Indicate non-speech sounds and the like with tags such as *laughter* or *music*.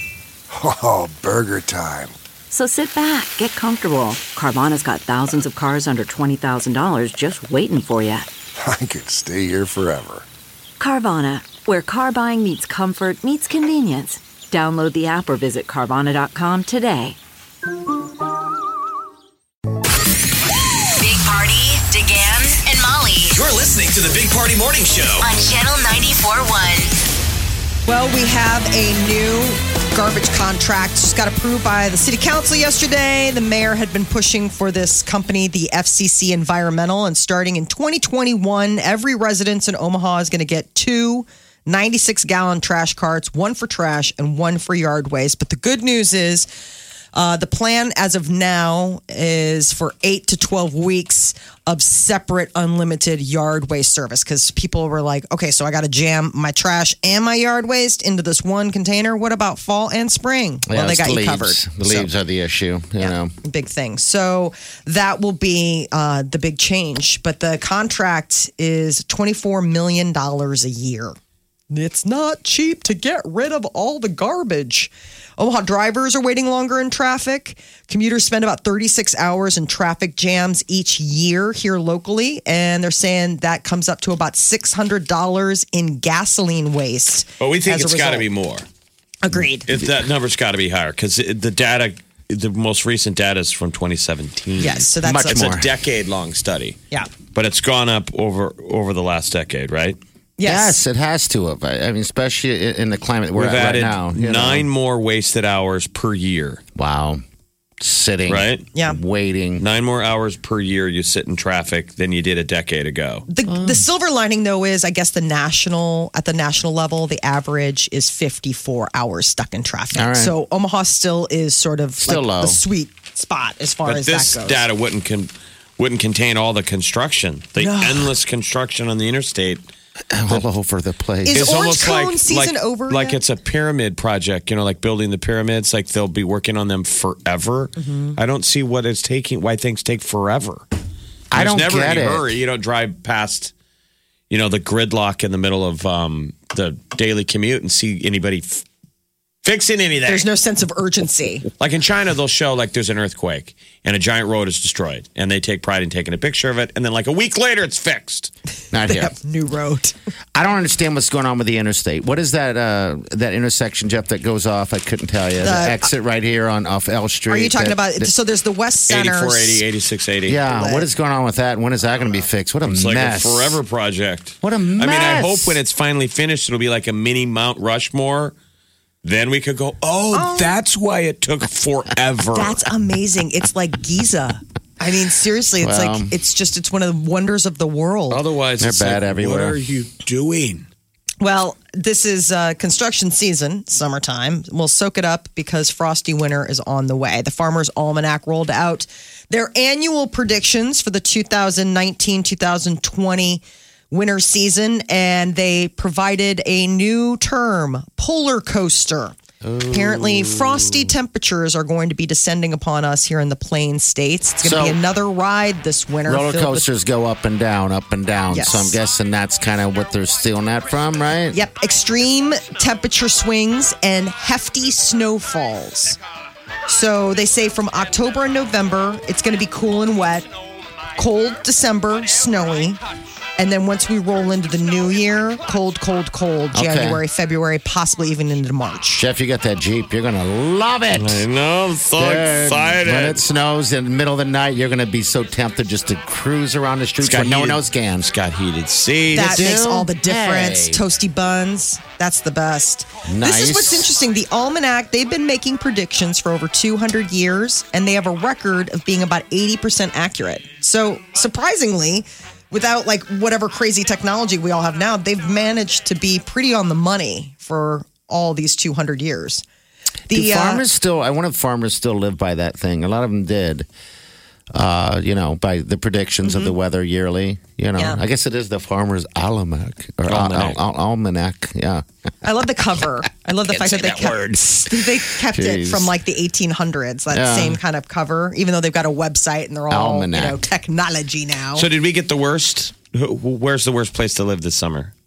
Oh, burger time. So sit back, get comfortable. Carvana's got thousands of cars under $20,000 just waiting for you. *laughs* I could stay here forever. Carvana, where car buying meets comfort, meets convenience. Download the app or visit Carvana.com today. Morning Show. on Channel 94.1. Well, we have a new garbage contract. Just got approved by the city council yesterday. The mayor had been pushing for this company, the FCC Environmental, and starting in 2021, every residence in Omaha is going to get two 96 gallon trash carts, one for trash and one for yard waste. But the good news is, uh, the plan as of now is for eight to 12 weeks of separate unlimited yard waste service because people were like, okay, so I got to jam my trash and my yard waste into this one container. What about fall and spring? well, they got the you leaves. covered. The So- leaves are the issue. You know. big thing. So that will be uh, the big change. But the contract is $24 million a year. It's not cheap to get rid of all the garbage. Omaha drivers are waiting longer in traffic. Commuters spend about 36 hours in traffic jams each year here locally. And they're saying that comes up to about $600 in gasoline waste. But we think it's got to be more. Agreed. If that number's got to be higher because the data, the most recent data is from 2017. Yes, so that's Much a- it's more. a decade-long study. Yeah. but it's gone up over over the last decade, right? Yes. it has to have. I I mean, especially in the climate we're We've at right now. you know. nine more wasted hours per year. Wow. Sitting. Right? Yeah. Waiting. Nine more hours per year you sit in traffic than you did a decade ago. The, the silver lining though is I guess the national at the national level the average is 54 hours stuck in traffic. All right. So Omaha still is sort of Still like low. the sweet spot as far But as this that goes. data wouldn't con- wouldn't contain all the construction, the No. endless construction on the interstate. *laughs* All over the place. Is It's Orange almost Cone like season like, over like yet? it's a pyramid project. You know, like building the pyramids. Like they'll be working on them forever. Mm-hmm. I don't see what it's taking. Why things take forever. I don't never get any it. hurry. You don't drive past, you know, the gridlock in the middle of um, the daily commute and see anybody f- fixing anything. There's no sense of urgency. like in China, they'll show like there's an earthquake and a giant road is destroyed, and they take pride in taking a picture of it, and then like a week later, it's fixed. Not They here. have new road. I don't understand what's going on with the interstate. What is that uh, that intersection, Jeff, that goes off? I couldn't tell you. The, The- exit right here on off L Street. Are you talking that- about that- so there's the West Center 8480, 8680. yeah, what is going on with that? and When is that going to be fixed? What a It's like mess! a forever project. What a mess. I mean, I hope when it's finally finished, it'll be like a mini Mount Rushmore. Then we could go, oh, that's why it took forever. That's amazing. It's like Giza. I mean, seriously, it's Well- like it's just it's one of the wonders of the world. Otherwise, They're it's bad like, everywhere. What are you doing? Well, this is uh, construction season, summertime. We'll soak it up because frosty winter is on the way. The Farmer's Almanac rolled out their annual predictions for the 2019 2020 winter season, and they provided a new term polar coaster. Apparently, oh. frosty temperatures are going to be descending upon us here in the plain states. It's going to So- be another ride this winter. Roller filled with- coasters go up and down, up and down. Yes. So I'm guessing that's kind of what they're stealing that from, right? Yep, extreme temperature swings and hefty snowfalls. So they say from October and November, it's going to be cool and wet. Cold December, snowy. And then once we roll into the new year, cold, cold, cold, Okay. January, February, possibly even into March. Jeff, you got that Jeep. You're going to love it. I know. I'm so Dude, excited. When it snows in the middle of the night, you're going to be so tempted just to cruise around the streets where no one else can. It's got heated seats. That makes all the difference. Hey. Toasty buns, that's the best. This is what's interesting. The Almanac, they've been making predictions for over 200 years, and they have a record of being about 80% accurate. So, surprisingly, without like whatever crazy technology we all have now, they've managed to be pretty on the money for all these 200 years. Do The uh, farmers still? I wonder if farmers still live by that thing. A lot of them did. Uh, you know, by the predictions of the weather yearly. You know, Mm-hmm. Yeah. I guess it is the Farmer's Almanac or Almanac. Al- Al- Almanac. Yeah. I love the cover. I love the *laughs* fact that they kept *laughs* they kept it from like the 1800s. That Yeah. same kind of cover, even though they've got a website and they're all Almanac. you know technology now. So did we get the worst? Where's the worst place to live this summer?